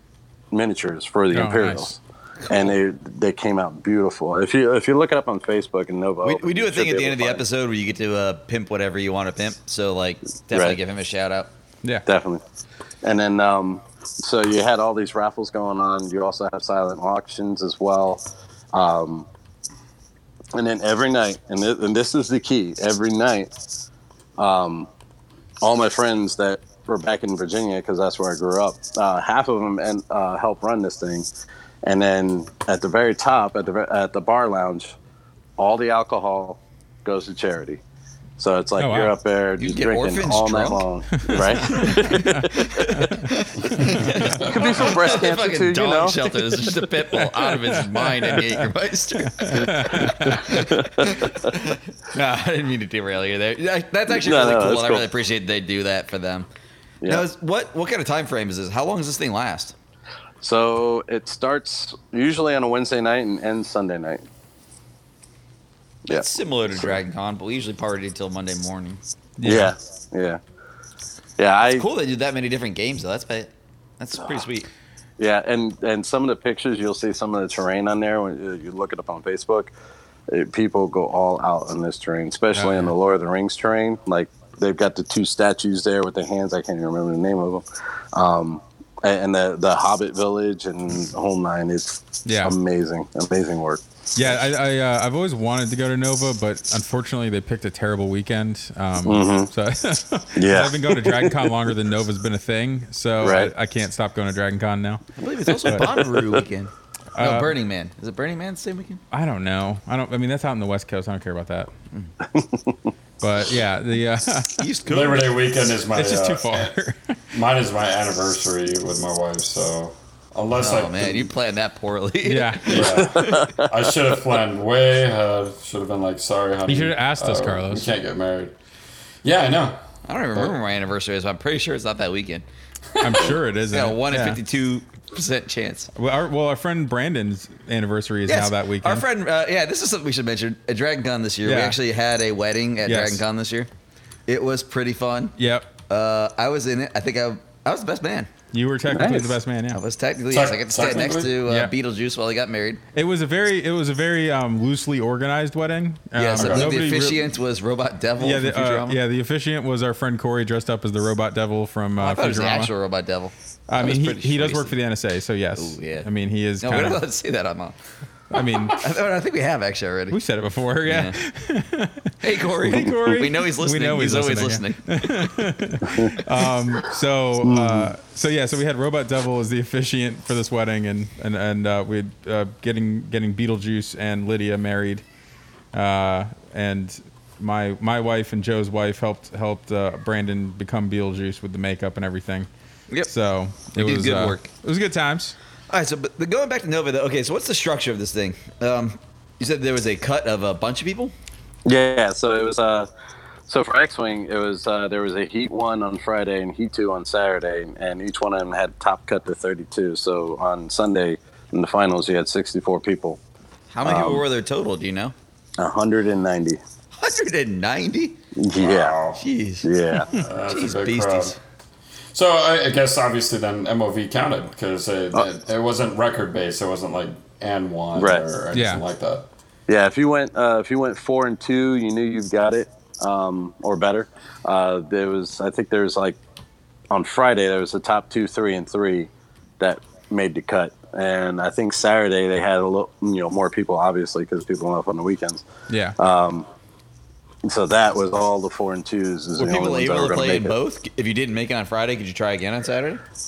miniatures for the Oh, Imperials. And they they came out beautiful. If you if you look it up on Facebook and Nova, We, we do a you should thing be at the able end of to the find it. episode where you get to uh, pimp whatever you want to pimp. So, like, definitely Right. give him a shout out. Yeah. definitely. And then, um, so you had all these raffles going on. You also have silent auctions as well. Um, and then every night, and this, and this is the key, every night, um, all my friends that were back in Virginia, because that's where I grew up, uh, half of them and uh, helped run this thing. And then at the very top, at the ver- at the bar lounge, all the alcohol goes to charity. So it's like Oh, wow. you're up there, You you're get orphans drinking all night drunk? long, right? could be from breast cancer fucking too, you dog know. shelter. There's just a pit bull out of his mind in the Jägermeister. no, I didn't mean to derail you there. That- That's actually No, really no, cool. that's I cool. really appreciate they do that for them. Yeah. Now, is- what what kind of time frame is this? How long does this thing last? So it starts usually on a Wednesday night and ends Sunday night. Yeah. It's similar to Dragon Con, but we usually party till Monday morning. Yeah. Yeah. Yeah, I Cool they do that many different games though. That's ba- that's Ah. pretty sweet. yeah, and and some of the pictures you'll see some of the terrain on there when you you look it up on Facebook. It, people go all out on this terrain, especially Oh, in yeah. the Lord of the Rings terrain. Like they've got the two statues there with their hands. I can't even remember the name of them. Um, a- and the the Hobbit village and Home Nine is Yeah. amazing, amazing work. Yeah, I, I uh, I've always wanted to go to Nova, but unfortunately they picked a terrible weekend. Um, So Mm-hmm. Yeah. I've been going to Dragon Con longer than Nova's been a thing, so Right. I, I can't stop going to Dragon Con now. I believe it's also Bonnaroo weekend. No, Uh, Burning Man. Is it Burning Man the same weekend? I don't know. I don't. I mean, that's out in the West Coast. I don't care about that. but yeah, the uh, East Labor Day weekend is my. it's just uh, too far. Mine is my anniversary with my wife, so unless Oh I man, you planned that poorly. yeah, yeah, I should have planned way ahead. Should have been like, sorry, honey. You should have asked us, uh, Carlos. We can't get married. Yeah, I know. I don't even remember my anniversary is, but I'm pretty sure it's not that weekend. I'm sure it isn't. Yeah, a one in Yeah. fifty-two percent chance. Well, our, well, our friend Brandon's anniversary is now Yes, that weekend. Our friend, uh, yeah, this is something we should mention. At Dragon Con this year, we Yeah. actually had a wedding at Yes. Dragon Con this year. It was pretty fun. Yep. Uh, I was in it. I think I, I was the best man. You were technically Nice. the best man. I Yeah. was technically yes. I got to stand next to uh, Yeah. Beetlejuice while he got married. It was a very it was a very um, loosely organized wedding. Um, Yes, I believe the nobody re- officiant was Robot Devil yeah, from the, uh, Futurama. yeah. The officiant was our friend Corey, dressed up as the robot devil from uh, Oh, I thought it was the Futurama. actual Robot Devil. I That mean, was he, pretty he does work spicy. for the NSA, so yes. Ooh, yeah. I mean, he is. No, we're kind not of, allowed to say that on. uh, I mean, I th- I think we have actually already. we said it before. Yeah. Hey Corey. Hey, Corey. We know he's We listening. know he's, he's always listening, listening. Um, so uh, so yeah. So we had Robot Devil as the officiant for this wedding, and and and uh, we had, uh, getting getting Beetlejuice and Lydia married, uh, and my my wife and Joe's wife helped helped uh, Brandon become Beetlejuice with the makeup and everything. Yep. So it We did was good uh, work. It was good times. All right. So, but but going back to Nova, though. Okay. So, what's the structure of this thing? Um, you said there was a cut of a bunch of people. Yeah, so it was uh so for X Wing it was uh there was a heat one on Friday and heat two on Saturday and each one of them had top cut to thirty two. So on Sunday in the finals you had sixty four people. How many people were there total? Do you know? hundred and ninety. 190. Yeah. Jeez. Yeah. That's a Jeez, big beasties. crowd. So I, I guess obviously then MOV counted because it, Uh, it, it wasn't record based. It wasn't like and one Right. or anything Yeah. like that. yeah, if you went uh if you went four and two, you knew you've got it. Um or better. Uh there was I think there was like on Friday there was the top two, three and three that made the cut. And I think Saturday they had a little, you know, more people obviously because people went up on the weekends. Yeah. And so that was all the four and twos. Is Were the people only ones that able were to gonna play in make it. both? If you didn't make it on Friday, could you try again on Saturday?